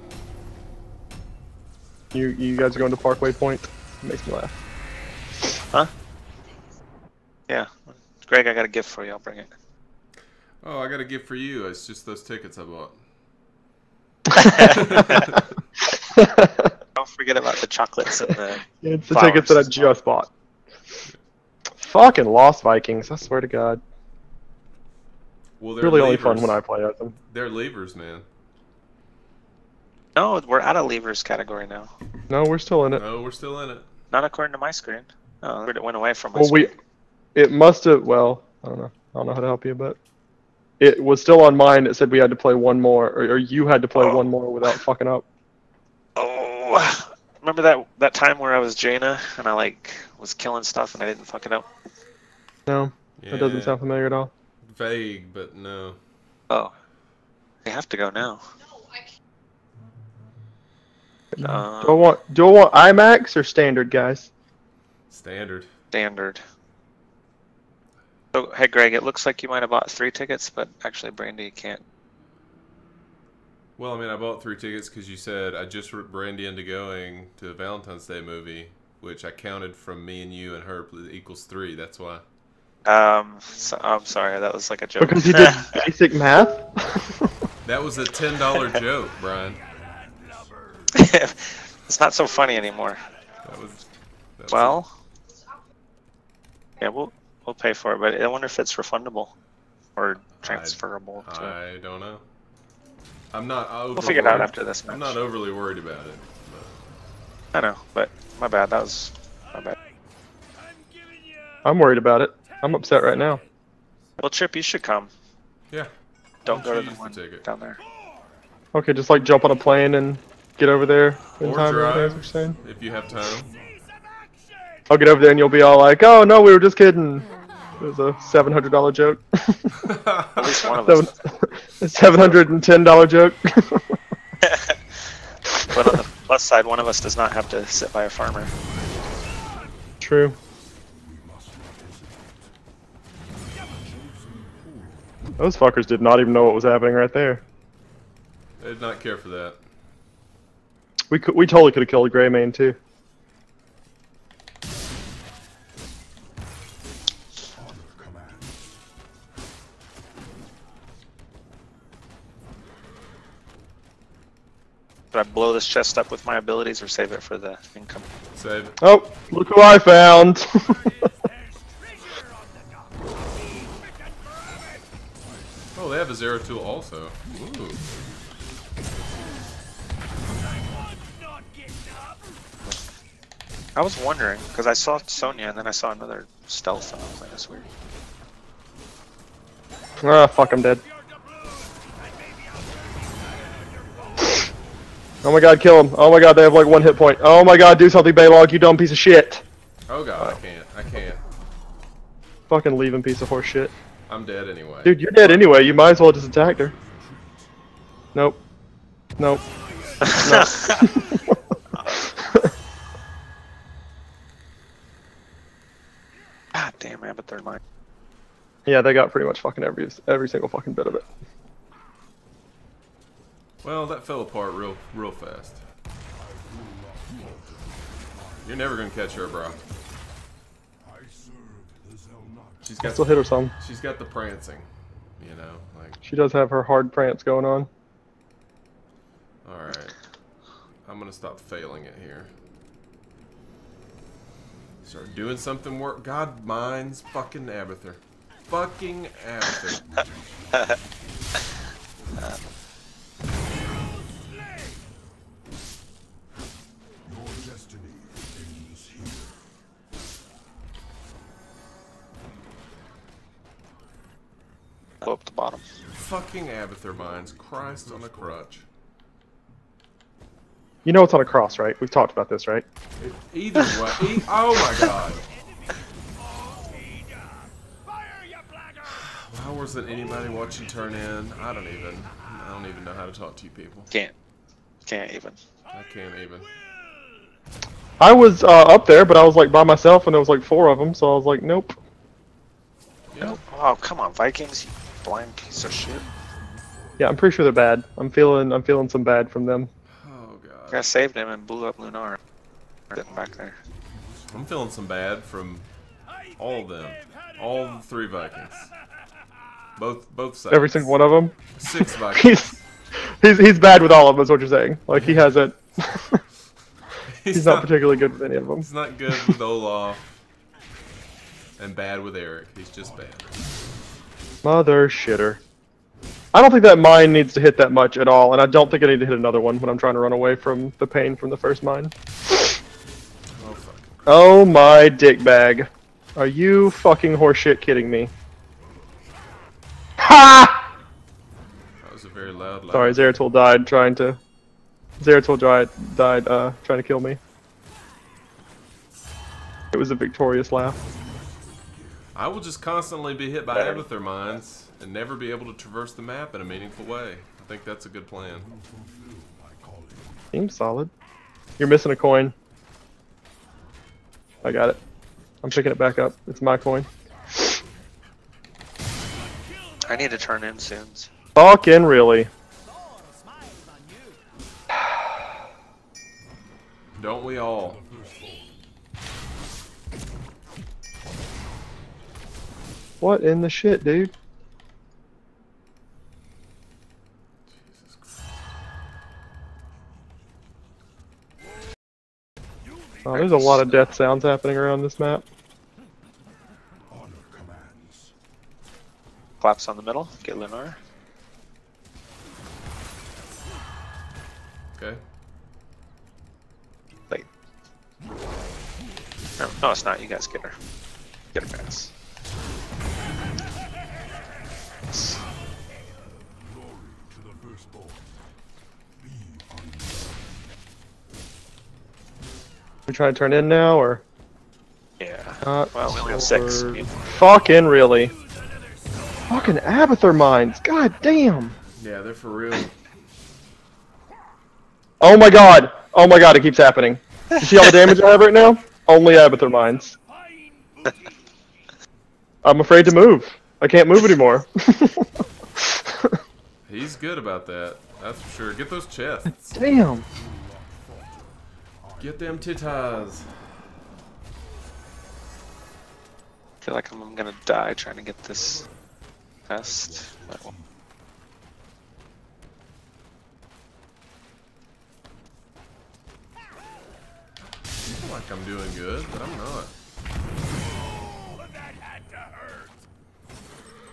You you guys are going to Parkway Point? It makes me laugh. Huh? Yeah. Greg, I got a gift for you. I'll bring it. Oh, I got a gift for you. It's just those tickets I bought. Don't forget about the chocolates and the. it's the tickets that I just bought. Fucking Lost Vikings! I swear to God, Well, they're really only levers. fun when I play as them. They're levers, man. No, we're out of levers category now. No, we're still in it. No, we're still in it. Not according to my screen. Oh, it went away from my Well, screen. we, it must have. Well, I don't know. I don't know how to help you, but it was still on mine. It said we had to play one more, or, or you had to play Oh. one more without fucking up. Oh, remember that that time where I was Jaina and I like was killing stuff and I didn't fuck it up? No, that doesn't sound familiar at all. vague, but no. Oh, they have to go now. Uh, Do I want do I want IMAX or standard, guys? Standard. standard. So, hey Greg, it looks like you might have bought three tickets, but actually, Brandy can't. Well, I mean, I bought three tickets because you said I just ripped Brandy into going to a Valentine's Day movie, which I counted from me and you and her equals three. That's why. Um, so, I'm sorry, that was like a joke. Because he did basic math. That was a ten dollar joke, Brian. it's not so funny anymore. That was. That was Well, yeah, we'll we'll pay for it, but I wonder if it's refundable or transferable. To, I don't know. I'm not. Over we'll figure it out after this match. I'm not overly worried about it. I know, but my bad. That was my bad. I'm giving you. I'm worried about it. I'm upset right now. Well, Chip, you should come. Yeah. Don't go to the the one ticket. down there. Okay, just like jump on a plane and get over there in Or time. or whatever drive you're saying. if you have time. See some action. I'll get over there and you'll be all like, "Oh no, we were just kidding." It was a seven hundred dollar joke. At least one of us. seven hundred and ten dollar joke. But plus side, one of us does not have to sit by a farmer. True. Those fuckers did not even know what was happening right there. I did not care for that. We could, we totally could have killed a Greymane too. Should I blow this chest up with my abilities or save it for the income? Save it. Oh, look who I found! There's treasure on the dock. Mission forever. Oh, they have a Zeratul also. Ooh. One's not getting up. I was wondering because I saw Sonya and then I saw another stealth and I was like, that's weird. ah, fuck, I'm dead. Oh my god, kill him. Oh my god, they have like one hit point. Oh my god, do something, Baleog, you dumb piece of shit. Oh god, I can't. I can't. Fucking leave him, piece of horse shit. I'm dead anyway. Dude, you're dead anyway, you might as well just attack her. Nope. Nope. No. God damn, I have a third line. yeah, they got pretty much fucking every every single fucking bit of it. Well, that fell apart real, real fast. You're never gonna catch her, bro. She's I got still hit her some. she's got the prancing, you know, like She does have her hard prance going on. all right. I'm gonna stop failing it here. Start doing something work. God minds fucking Abathur. Fucking Abathur. Go up the bottom. fucking Abathur minds. Christ on a crutch. You know it's on a cross, right? We've talked about this, right? Either way. E- oh my god. Fire, you blackguard! How wasn't anybody watching turn in? I don't even. I don't even know how to talk to you people. Can't. Can't even. I can't even. I was uh, up there, but I was like by myself, and there was like four of them, so I was like, nope. Yeah. Oh, come on, Vikings, you blind piece of shit. Yeah, I'm pretty sure they're bad. I'm feeling, I'm feeling some bad from them. Oh god. I saved him and blew up Lunar. Sitting back there. I'm feeling some bad from all of them. All the three Vikings. Both both sides. Every single one of them. Six Vikings. He's, he's he's bad with all of them. Is what you're saying? Like he hasn't. he's not particularly good with any of them. He's not good with Olaf. And bad with Eric. He's just bad. Mother shitter. I don't think that mine needs to hit that much at all, and I don't think I need to hit another one when I'm trying to run away from the pain from the first mine. Oh. Oh my dick bag. Are you fucking horseshit kidding me? Ha! That was a very loud laugh. Sorry, Zeratul died trying to. Zeratul died, died uh, trying to kill me. It was a victorious laugh. I will just constantly be hit by Better. Abathur mines and never be able to traverse the map in a meaningful way. I think that's a good plan. Seems solid. You're missing a coin. I got it. I'm picking it back up. It's my coin. I need to turn in soon. Fucking really. Don't we all? What in the shit, dude? Oh, there's a lot of death sounds happening around this map. Honor commands. Collapse on the middle. Get Lunar. Okay. Late. No, no, it's not. You guys get her. Get her pass. We trying to turn in now, or? Yeah. Not Well, we only have six. or- Fucking really. Fucking Abathur mines. God damn. Yeah, they're for real. Oh my god. Oh my god, it keeps happening. You see all the damage I have right now? Only Abathur mines. I'm afraid to move. I can't move anymore. He's good about that. That's for sure. Get those chests. damn. Get them titas. I feel like I'm gonna die trying to get this test. But I feel like I'm doing good, but I'm not. But that had to hurt!